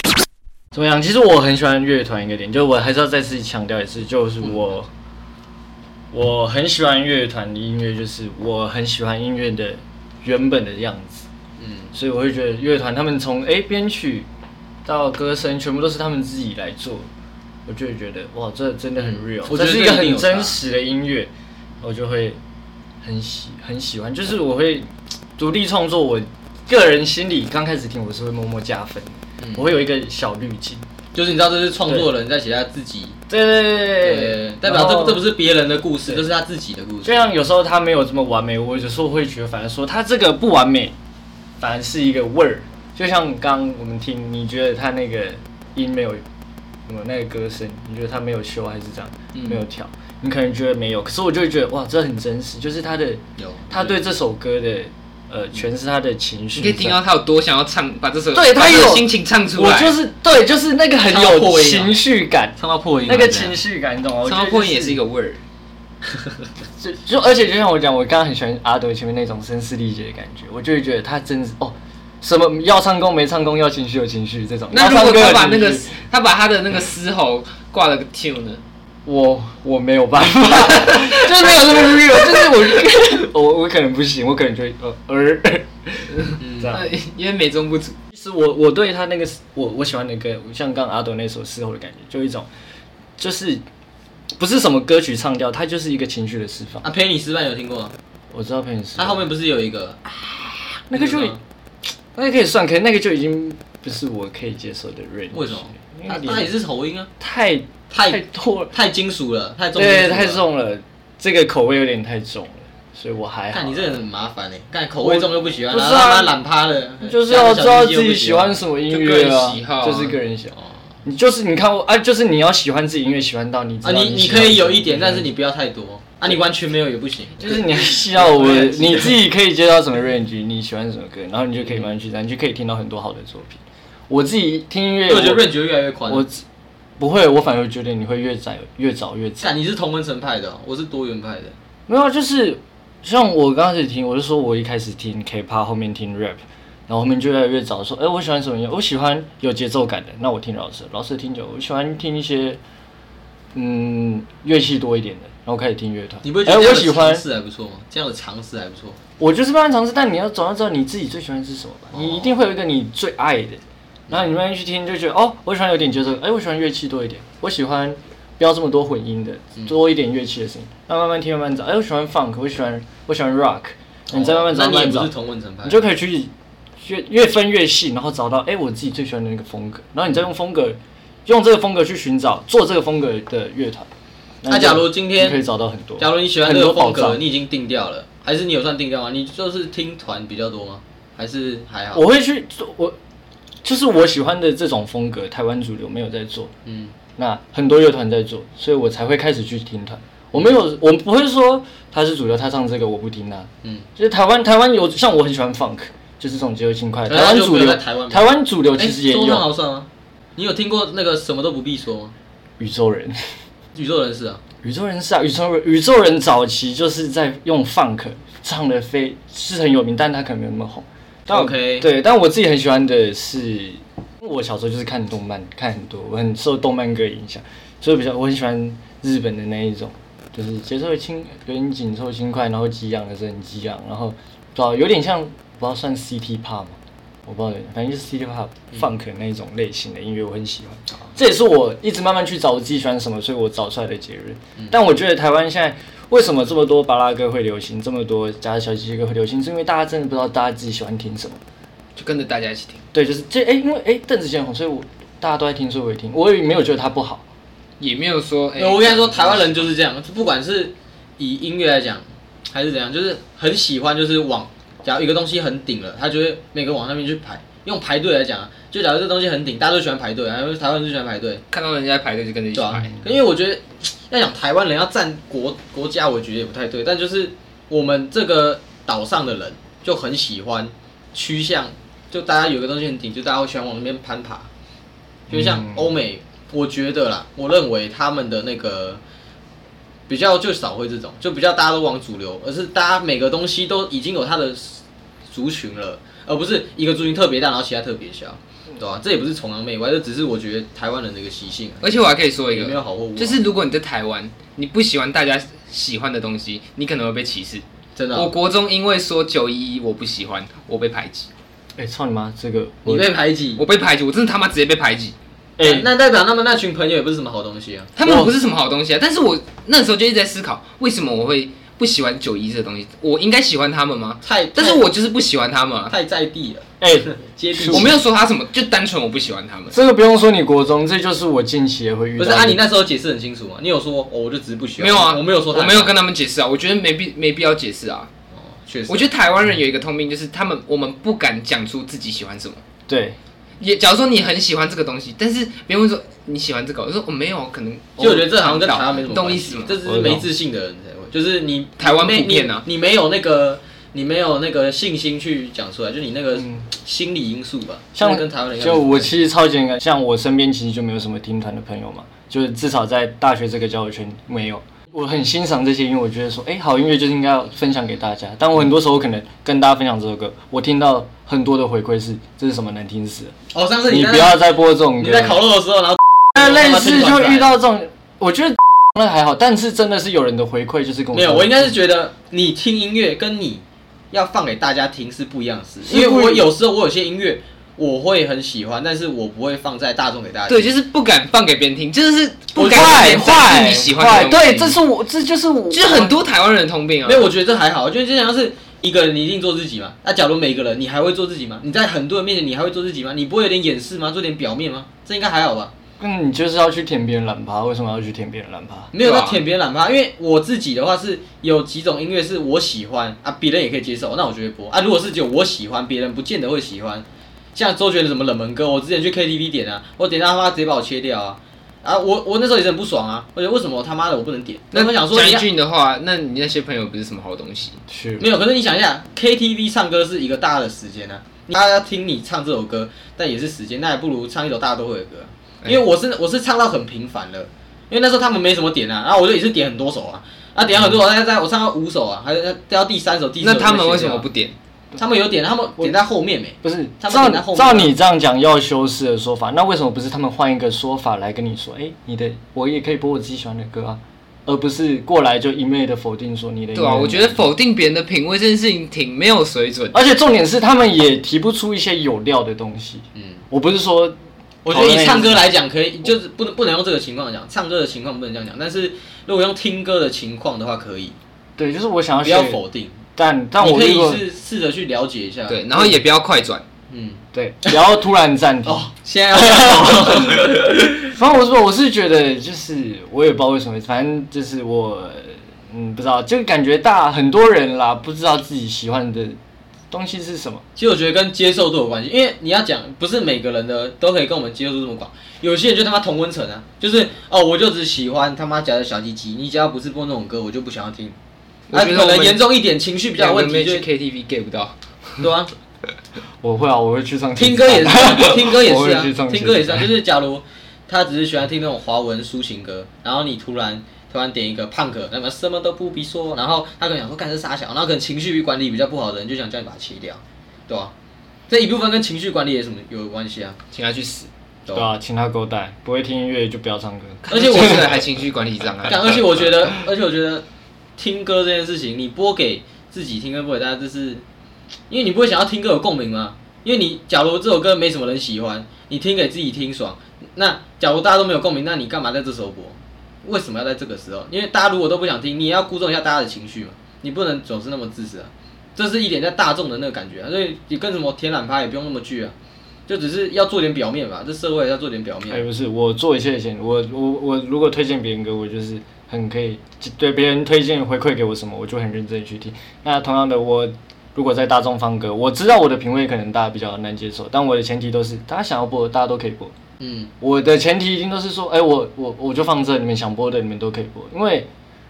怎么样？其实我很喜欢乐团一个点，就我还是要再次强调一次，就是嗯我、我很喜欢乐团的音乐，就是我很喜欢音乐的原本的样子，嗯，所以我会觉得乐团他们从诶编曲到歌声，全部都是他们自己来做，我就会觉得哇，这真的很嗯 real，、我觉这得是一个这一定很有差真实的音乐，我就会很喜很喜欢，就是我会独立创作，我个人心里刚开始听我是会默默加分，嗯我会有一个小滤镜。就是你知道这是创作人在写他自己，对对对对对对，，代表这这不是是别人的故事，对这是他自己的故就事。像有时候他没有这么完美，我有时候会觉得，反而说他这个不完美，反而是一个味儿。就像刚我们听，你觉得他那个音没有，什么那个歌声，你觉得他没有修还是这样，嗯没有调，你可能觉得没有，可是我就会觉得哇，这很真实，就是他的有他对这首歌的呃诠释他的情绪在，你可以听到他有多想要唱，把这首对他把这个有心情唱出我来。就是对，就是那个很唱到有破音啊情绪感，唱到破音啊，那个这样情绪感，你懂吗？我觉得唱到破音就也是一个味儿，就就而且就像我讲，我刚刚很喜欢阿德前面那种声嘶力竭的感觉，我就会觉得他真是哦，什么要唱功没唱功，要情绪有情绪这种。那要如果唱歌他有把那情绪个他把他的那个嘶吼挂了个 tune 呢？我我没有办法， 就是没有那么 real，就是我 我我可能不行，我可能就会呃呃 嗯这样呃。因为美中不足。其实我我对他那个我我喜欢的歌，像刚刚阿斗那首《事后》的感觉，就一种就是不是什么歌曲唱掉，它就是一个情绪的释放。啊，陪你失败有听过吗？啊我知道朋友是他后面不是有一个啊那个就那个吗那个可以算，可是那个就已经不是我可以接受的 range。为什么？因他为他也是喉音啊，太太太多了，太金属了，太重，对，太。重了，这个口味有点太重了，所以我还好。看你这个人很麻烦哎，看口味重又不喜欢，不是然啊后他妈懒趴的，就是要知道小鸡又自不己喜欢什么音就个乐人啊喜好，啊就是个人喜好。哦你就是你看我啊，就是你要喜欢自己音乐，喜欢到你知啊，道你你喜可欢以有什么一点，但是你不要太多啊，你完全没有也不行。就是你需 要我，对你自己可以接到什么 range，你喜欢什么歌，然后你就可以慢慢去找，你就可以听到很多好的作品。我自己听音乐，我觉得润觉越来越宽。我不会，我反而觉得你会越早越早越早。看你是同文层派的哦，我是多元派的。没有啊，就是像我刚开始听，我就说我一开始听 K-pop，后面听 rap，然后后面就越来越早说，哎、我喜欢什么音乐？我喜欢有节奏感的，那我听饶舌，饶舌听久了，我喜欢听一些嗯乐器多一点的，然后开始听乐团。你不会觉哎、得这我样喜的欢尝，试还不错吗？这样的尝试还不错。我就是慢慢尝试，但你要总要知道你自己最喜欢的是什么吧，哦你一定会有一个你最爱的，然后你慢慢去听，就觉得哦，我喜欢有点节奏，哎、我喜欢乐器多一点，我喜欢不要这么多混音的，嗯多一点乐器的声音，那慢慢听，慢慢找，哎、我喜欢 funk，我喜欢我喜欢 rock，你再慢慢找，哦那慢你也慢不找是，同文层派你，就可以去越越分越细，然后找到哎、我自己最喜欢的那个风格，然后你再用风格，用这个风格去寻找做这个风格的乐团。那你就假如今天你可以找到很多，假如你喜欢很这个多宝风格，藏你已经定掉了，还是你有算定掉吗？你就是听团比较多吗？还是还好？我会去做我，就是我喜欢的这种风格，台湾主流没有在做，嗯，那很多乐团在做，所以我才会开始去听团。我没有，我不会说他是主流，他唱这个我不听啊。嗯，就是台湾，台湾有像我很喜欢 funk，就是这种节奏轻快。可是台他湾啊就主没有流，在台湾台湾主流哎，其实也周上有豪算吗？你有听过那个什么都不必说吗？宇宙人，宇宙人士啊，宇宙人是啊，宇宙人，宇宙人早期就是在用 funk 唱的非是很有名，但他可能没有那么红。但我 OK 对，但我自己很喜欢的是，我小时候就是看动漫，看很多，我很受动漫歌影响，所以比较我很喜欢日本的那一种，就是节奏轻，有点紧凑轻快，然后激昂的是很激昂，然后不知道有点像不知道算 CT pop 吗？我不知道，反正就是 City Pop、Funk 那一种类型的音乐，我很喜欢。这也是我一直慢慢去找我自己喜欢什么，所以我找出来的结论。嗯但我觉得台湾现在为什么这么多巴拉歌会流行，这么多加小鸡歌会流行，是因为大家真的不知道大家自己喜欢听什么。就跟着大家一起听，对，就是这哎、因为哎、邓紫棋很红，所以我大家都在听，所以我也听，我也没有觉得它不好。也没有说。哎，呃我跟你说，台湾人就是这样，不管是以音乐来讲，还是怎样，就是很喜欢，就是往，假如一个东西很顶了，他就会每个往那边去排。用排队来讲啊，就假如这东西很顶，大家都喜欢排队，然后台湾人就喜欢排队，看到人家排队就跟着一起对啊排。。可因为我觉得要讲台湾人要站国国家，我觉得也不太对，但就是我们这个岛上的人就很喜欢趋向，就大家有个东西很顶，就大家会喜欢往那边攀爬。就像嗯欧美，我觉得啦，我认为他们的那个比较就少会这种，就比较大家都往主流，而是大家每个东西都已经有它的族群了，而不是一个族群特别大，然后其他特别小，对吧、这也不是崇洋媚外，这只是我觉得台湾人的一个习性啊而已。而且我还可以说一也没有好或啊个不，好就是如果你在台湾，你不喜欢大家喜欢的东西，你可能会被歧视。真的啊、我国中因为说九一一我不喜欢，我被排挤，哎、操你妈！这个你我被排挤，我被排挤，我真的他妈直接被排挤。哎、那代表他们那群朋友也不是什么好东西啊。他们不是什么好东西啊，但是我那时候就一直在思考，为什么我会不喜欢九一这个东西？我应该喜欢他们吗？太，但是我就是不喜欢他们啊、太太在地了， 哎、接地气。我没有说他什么，就单纯我不喜欢他们。这个不用说，你国中，这就是我近期也会遇不到是的。啊，你那时候解释很清楚嘛，你有说哦，我就只是不喜欢。没有啊，我没有说他，我没有跟他们解释啊，我觉得没必没必要解释啊。哦，确实，我觉得台湾人有一个通病，就是他们我们不敢讲出自己喜欢什么。对，也假如说你很喜欢这个东西，但是别人会说你喜欢这个，我说我、哦没有，可能 就我觉得这好像跟台湾没什么你懂关意系思吗？这只是没自信的人才会，就是你台湾没普遍啊你你没有那个。你没有那个信心去讲出来，就你那个嗯心理因素吧，像就是跟台湾人一样就我其实超级敏感，像我身边其实就没有什么听团的朋友嘛，就是至少在大学这个交友圈没有。我很欣赏这些音乐，我觉得说，哎、好音乐就是应该要分享给大家。但我很多时候可能跟大家分享这首歌，我听到很多的回馈是，这是什么难听死了，哦，上次你在不要再播这种歌。你在烤肉的时候，然后那类似就遇到这种，我觉得 那还好，但是真的是有人的回馈就是跟我没有，我应该是觉得你听音乐跟你要放给大家听是不一样的事，因为是不一我有时候我有些音乐我会很喜欢，但是我不会放在大众给大家听。对，就是不敢放给别人听，就是不不敢坏给别人放坏你喜欢坏，的东西对，这是我这就是我，就是很多台湾人的通病啊。没有，我觉得这还好，我觉得就像是一个人你一定做自己嘛。那、假如每个人你还会做自己吗？你在很多人面前你还会做自己吗？你不会有点掩饰吗？做点表面吗？这应该还好吧？嗯，你就是要去舔别人懒趴，为什么要去舔别人懒趴？没有对在啊舔别人懒趴，因为我自己的话是有几种音乐是我喜欢啊，别人也可以接受，那我就会播啊。如果是只有我喜欢，别人不见得会喜欢。像周杰伦什么冷门歌，我之前去 KTV 点啊，我点到他妈直接把我切掉啊。啊，我我那时候也是很不爽啊，我觉得为什么他妈的我不能点？那那我想说讲你一要句的话，那你那些朋友不是什么好东西，去没有，可是你想一下，KTV 唱歌是一个大的时间啊，大家听你唱这首歌，但也是时间，那还不如唱一首大家都会的歌啊。因为我是我是唱到很频繁了，因为那时候他们没什么点啊，然后我就也是点很多首啊，啊点了很多首，大概在我唱到五首啊，还是到第三首、第四那首。他们为什么不？点？他们有点，他们点在后面没？欸不是他们照点在后面照啊你这样讲要修饰的说法，那为什么不是他们换一个说法来跟你说？哎、你的我也可以播我自己喜欢的歌啊，而不是过来就一昧的否定说你的音乐。对啊，我觉得否定别人的品味这件事情挺没有水准。而且重点是他们也提不出一些有料的东西。嗯，我不是说我觉得以唱歌来讲，可以就是不能不能用这个情况讲，唱歌的情况不能这样讲，但是如果用听歌的情况的话，可以对，就是我想要不要学否定，但但你我可如以果试试着去了解一下。对，，然后也不要快转。嗯，对，不要突然暂停。哦，现在要 讲什么反正我说，我是觉得就是我也不知道为什么，反正就是我嗯不知道，就感觉大很多人啦，不知道自己喜欢的东西是什么。 其实我觉得跟接受度有关系，因为你要讲，不是每个人的都可以跟我们接受度这么广。有些人就他妈同温层啊，就是哦，我就只喜欢他妈假的小鸡鸡，你只要不是播那种歌，我就不想要听。我啊，觉得可我能们严重一点，情绪比较有问题，就去 KTV get 不到。对啊，我会啊，我会去唱听歌也是啊， 听歌也是 我会去啊，唱听歌也是啊，就是假如他只是喜欢听那种华文抒情歌，然后你突然突然点一个 punk，那么什么都不必说，然后他可能想说干这傻小，然后可能情绪管理比较不好的人就想叫你把它切掉，对吧、这一部分跟情绪管理有什么有关系啊？请他去死。对对啊，请他给我带，不会听音乐就不要唱歌。而且我现在还情绪管理障碍干，。而且我觉得，而且我觉得听歌这件事情，你播给自己听跟播给大家，这是因为你不会想要听歌有共鸣嘛？因为你假如这首歌没什么人喜欢，你听给自己听爽，那假如大家都没有共鸣，那你干嘛在这时候播？为什么要在这个时候？因为大家如果都不想听，你也要估中一下大家的情绪嘛，你不能总是那么自私啊。这是一点在大众的那个感觉、啊，所以你跟什么天懒趴也不用那么倔啊，就只是要做点表面吧，这社会要做点表面。哎，不是，我做一切前，我我我如果推荐别人歌，我就是很可以对别人推荐回馈给我什么，我就很认真地去听。那同样的，我如果在大众放歌，我知道我的品味可能大家比较难接受，但我的前提都是大家想要播，大家都可以播。嗯，我的前提一定都是说，哎、我我我就放这，你们想播的你们都可以播，因为